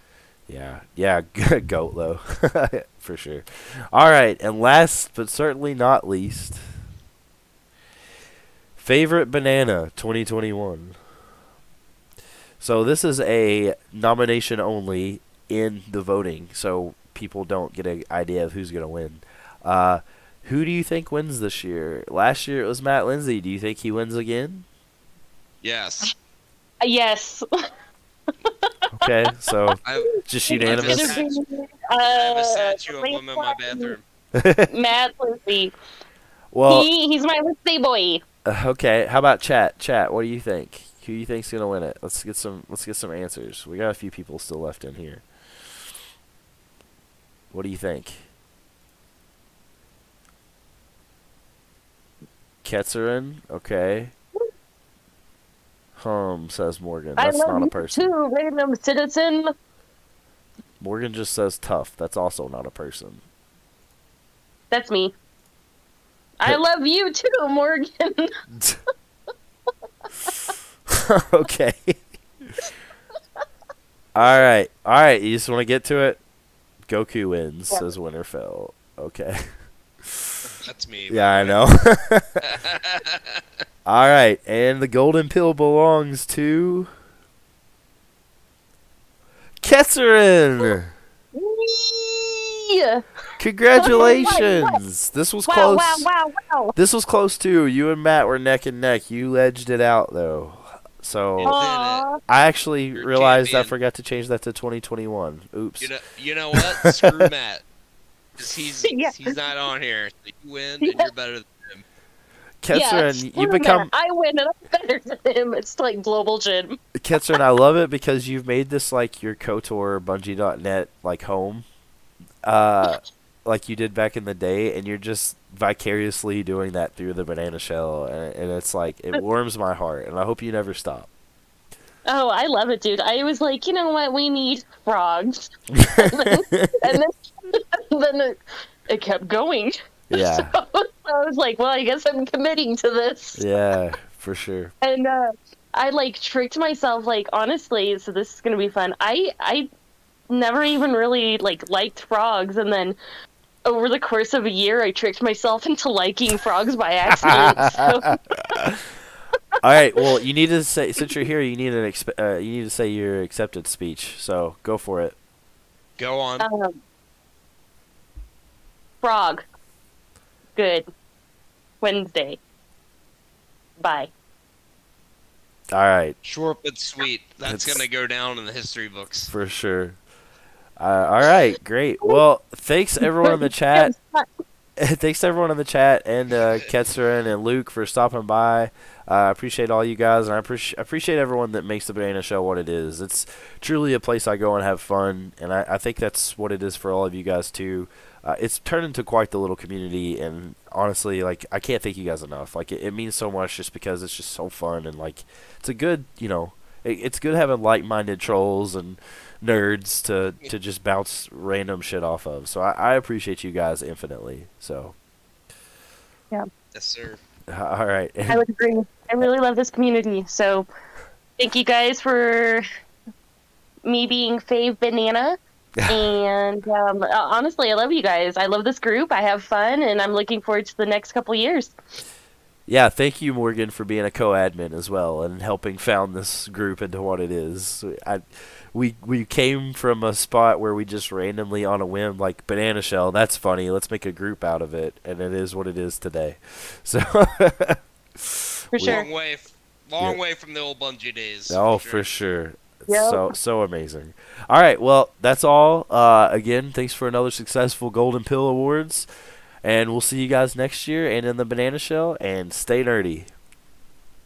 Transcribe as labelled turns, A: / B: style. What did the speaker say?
A: Yeah. Yeah. Goat though. For sure. All right. And last but certainly not least, favorite banana 2021. So this is a nomination only in the voting, so people don't get an idea of who's going to win. Uh, who do you think wins this year? Last year it was Matt Lindsay. Do you think he wins again?
B: Yes.
C: Uh, Yes.
A: Okay, so
B: I,
A: just
B: It's
A: unanimous.
B: gonna
C: Gonna
B: I have a
C: uh,
B: statue of him in my bathroom.
C: Matt Lindsay.
A: Well,
C: he, he's my Lindsay boy.
A: Uh, okay, how about chat? Chat, what do you think? Who do you think's gonna win it? Let's get some. Let's get some answers. We got a few people still left in here. What do you think? Ketzerin, okay. Hum says Morgan. That's
C: I love
A: not a
C: you
A: person.
C: too, random citizen.
A: Morgan just says tough. That's also not a person.
C: That's me. I love you too, Morgan.
A: okay. all right, all right. You just want to get to it. Goku wins,
C: Yeah.
A: says Winterfell. Okay.
B: That's me.
A: Yeah, I know. all right, and the golden peel belongs to Ketzerin.
C: yeah.
A: Congratulations. This was
C: Wow,
A: close.
C: wow, wow, wow.
A: This was close too. You and Matt were neck and neck. You edged it out though. So I actually
B: You're a
A: realized I forgot to change that to 2021. Oops.
B: You know, you know what? Screw Matt. he's
C: Yeah.
B: he's not on here. So you win, and you're better than him.
C: yeah,
A: Ketzerin,
C: screw
A: you become
C: I win and I'm better than him. It's like global gin.
A: Ketzerin. I love it because you've made this like your Kotor Bungie.net like home, uh, like you did back in the day, and you're just vicariously doing that through the banana shell, and, and it's like it warms my heart, and I hope you never stop.
C: Oh, I love it, dude. I was like, you know what? We need frogs. and then, and then, then it, it kept going.
A: yeah,
C: So, I was like, well, I guess I'm committing to this.
A: yeah, for sure.
C: And uh, I like tricked myself. Like honestly, so this is gonna be fun. I I never even really like liked frogs, and then over the course of a year, I tricked myself into liking frogs by accident. so,
A: All right. Well, you need to say since you're here, you need an exp- uh, you need to say your accepted speech. So go for it.
B: Go on.
C: um, frog. Good. Wednesday. Bye.
A: All right,
B: Short but sweet. That's
A: It's-
B: gonna go down in the history books.
A: for sure. Uh, all right, great. Well, thanks everyone in the chat. thanks everyone in the chat and uh, Ketzerin and Luke for stopping by. Uh, I appreciate all you guys, and I appreciate appreciate everyone that makes the Banana Shell what it is. It's truly a place I go and have fun, and I, I think that's what it is for all of you guys too. Uh, it's turned into quite the little community, and honestly, like I can't thank you guys enough. Like it, it means so much just because it's just so fun, and like it's a good, you know, it, it's good having like-minded trolls and nerds to to just bounce random shit off of. So I, I appreciate you guys infinitely. So Yeah.
B: Yes, sir.
A: All right.
C: I would agree. I really love this community. So thank you guys for me being Fave Banana. and um, honestly, I love you guys. I love this group. I have fun, and I'm looking forward to the next couple years.
A: Yeah, thank you, Morgan, for being a co-admin as well and helping found this group into what it is. I, we we came from a spot where we just randomly on a whim like banana shell. That's funny. Let's make a group out of it, and it is what it is today. So.
C: for sure.
B: Long way, long
A: Yeah.
B: way from the old Bungie days.
A: Oh, for sure.
C: Yep.
A: So so amazing. All right, well, that's all. Uh, again, thanks for another successful Golden Peel Awards, and we'll see you guys next year and in the banana shell. And stay nerdy.